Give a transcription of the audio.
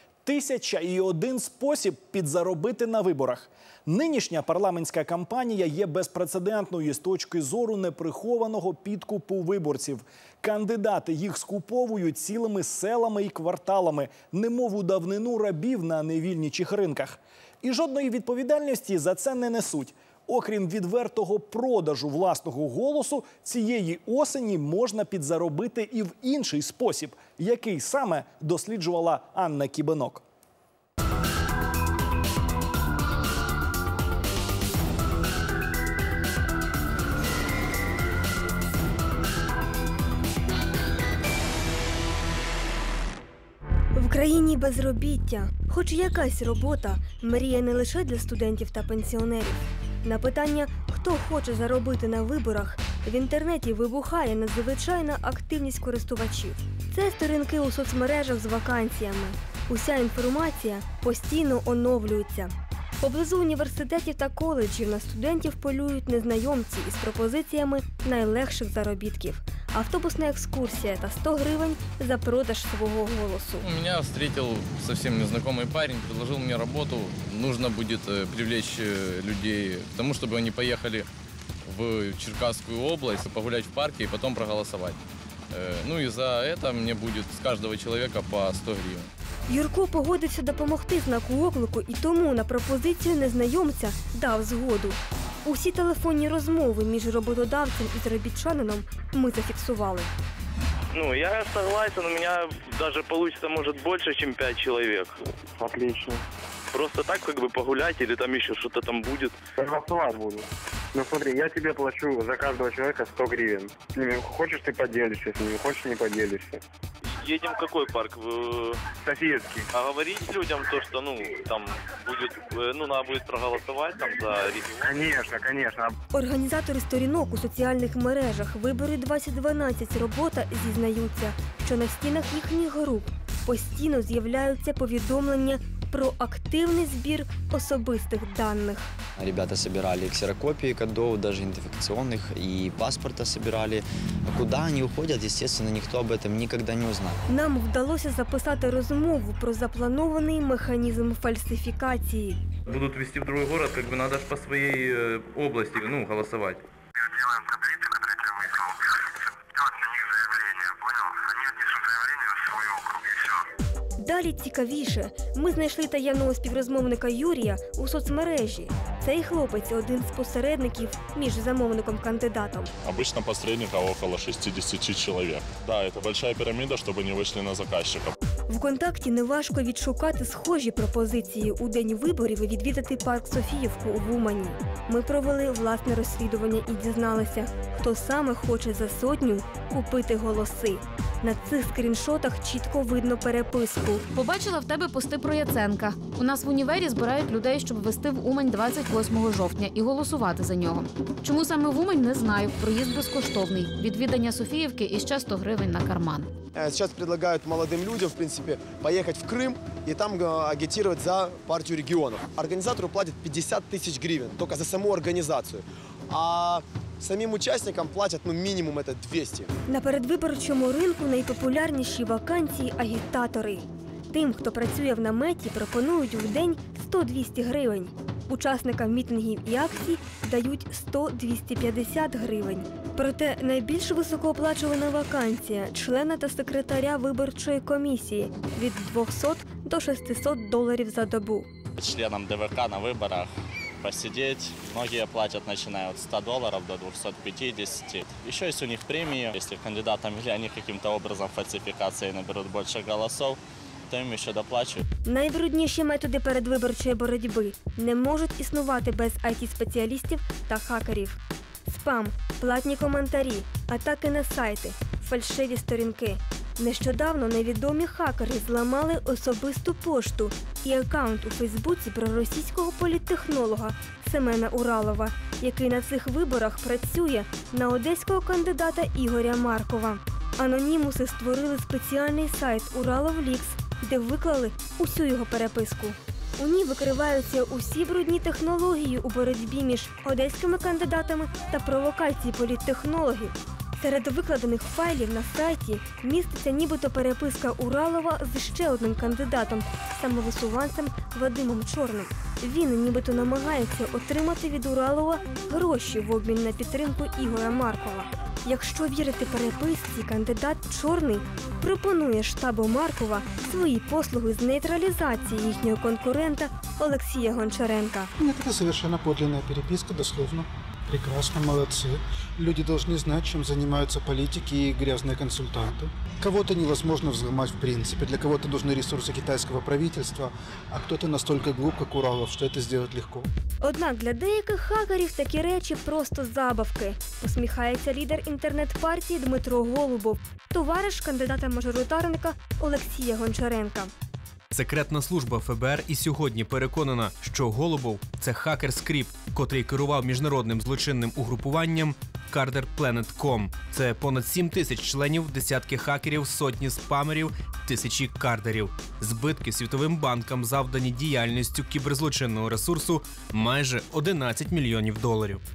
Тисяча і один спосіб підзаробити на виборах. Нинішня парламентська кампанія є безпрецедентною з точки зору неприхованого підкупу виборців. Кандидати їх скуповують цілими селами і кварталами, немов у давнину рабів на невільничих ринках. І жодної відповідальності за це не несуть. Окрім відвертого продажу власного голосу, цієї осені можна підзаробити і в інший спосіб, який саме досліджувала Анна Кібенок. В країні безробіття, хоч якась робота, мрія не лише для студентів та пенсіонерів. На питання, хто хоче заробити на виборах, в інтернеті вибухає надзвичайна активність користувачів. Це сторінки у соцмережах з вакансіями. Уся інформація постійно оновлюється. Поблизу університетів та коледжів на студентів полюють незнайомці із пропозиціями найлегших заробітків. Автобусная экскурсия – это 100 гривень за продаж своего голосу. Меня встретил совсем незнакомый парень, предложил мне работу. Нужно будет э, привлечь э, людей к тому, чтобы они поехали в Черкасскую область, погулять в парке и потом проголосовать. Э, ну і за это мені будет з кожного чоловіка по 100 гривень. Юрко погодився допомогти знаку оклику і тому на пропозицію незнайомця дав згоду. Усі телефонні розмови між роботодавцем і заробітчанином ми зафіксували. Ну, я согласен, у меня даже получится, может, больше, чем 5 человек. Отлично. Просто так, как бы, погулять или там еще что-то там будет. Голосовать буду. Ну смотри, я тебе плачу за каждого человека 100 гривен. Ними хочешь ты поделишься, с ними хочешь не поделишься. Едем в какой парк? В- Софиевский. А говорить людям то, что, ну, там будет, э, ну, надо будет проголосовать там за регион. Конечно, конечно. Організатори сторінок у соціальних мережах вибори 2012 робота зізнаються, що на стінах їхніх груп постійно з'являються повідомлення про активний збір особистих даних Ребята собирали ксерокопии кодов, даже идентификационных, і паспорта собирали. Куди вони уходят, естественно, ніхто об этом ніколи не узнал. Нам вдалося записати розмову про запланований механізм фальсифікації. Будуть вести в другий город, якби надо ж по своїй е, області ну, голосувати. Далі цікавіше, ми знайшли таємного співрозмовника Юрія у соцмережі. Цей хлопець один з посередників між замовником кандидатом. Обично посередника около 60 чоловік. Да, це велика піраміда, щоб не вийшли на заказчика. Вконтакті неважко відшукати схожі пропозиції у день виборів і відвідати парк Софіївку у Вумані. Ми провели власне розслідування і дізналися, хто саме хоче за сотню купити голоси. На цих скріншотах чітко видно переписку. Побачила в тебе пости про Яценка. У нас в універі збирають людей, щоб вести в Умань 28 жовтня і голосувати за нього. Чому саме в Умань не знаю? Проїзд безкоштовний. Відвідання Софіївки і ще 100 гривень на карман. Е, Зараз пропонують молодим людям в принципі поїхати в Крим і там э, агітувати за партію регіону. Організатору платять 50 тисяч гривень тільки за саму організацію. А самим участникам платят, ну, минимум это 200. На передвиборчому ринку найпопулярніші вакансії агітатори. Тим, хто працює в наметі, пропонують в день 100-200 гривень. Учасникам мітингів і акцій дають 100-250 гривень. Проте найбільш високооплачувана вакансія члена та секретаря виборчої комісії від 200 до 600 доларів за добу. членам ДВК на выборах посидеть. Многие платят, начиная от 100 долларов до 250. Еще есть у них премии. Если кандидатам или они каким-то образом фальсификацией наберут больше голосов, то им еще доплачивают. Найбрудніші методи передвиборчої боротьби не можуть існувати без it спеціалістів та хакерів. Спам, платні коментарі, атаки на сайти, фальшиві сторінки. Нещодавно невідомі хакери зламали особисту пошту і аккаунт у Фейсбуці проросійського політтехнолога Семена Уралова, який на цих виборах працює на одеського кандидата Ігоря Маркова. Анонімуси створили спеціальний сайт Уралов Лікс, де виклали усю його переписку. У ній викриваються усі брудні технології у боротьбі між одеськими кандидатами та провокації політтехнологів. Серед викладених файлів на сайті міститься нібито переписка Уралова з ще одним кандидатом, самовисуванцем Вадимом Чорним. Він нібито намагається отримати від Уралова гроші в обмін на підтримку Ігоря Маркова. Якщо вірити переписці, кандидат Чорний пропонує штабу Маркова свої послуги з нейтралізації їхнього конкурента Олексія Гончаренка. Это совершенно подлинная переписка, дословно. Прекрасно, молодцы. Люди должны знать, чем занимаются политики и грязные консультанты. Кого-то невозможно взломать в принципе. Для кого-то нужны ресурсы китайского правительства, а кто-то настолько глуп, как Уралов, что это сделать легко. Однак для деяких хакерів такі речі просто забавки. Посміхається лідер інтернет-партії Дмитро Голубов, товариш кандидата-мажоритарника Олексія Гончаренка. Секретна служба ФБР і сьогодні переконана, що Голубов це хакер скріп, котрий керував міжнародним злочинним угрупуванням Carder Planet.com. Це понад 7 тисяч членів, десятки хакерів, сотні спамерів, тисячі кардерів. Збитки світовим банкам завдані діяльністю кіберзлочинного ресурсу майже 11 мільйонів доларів.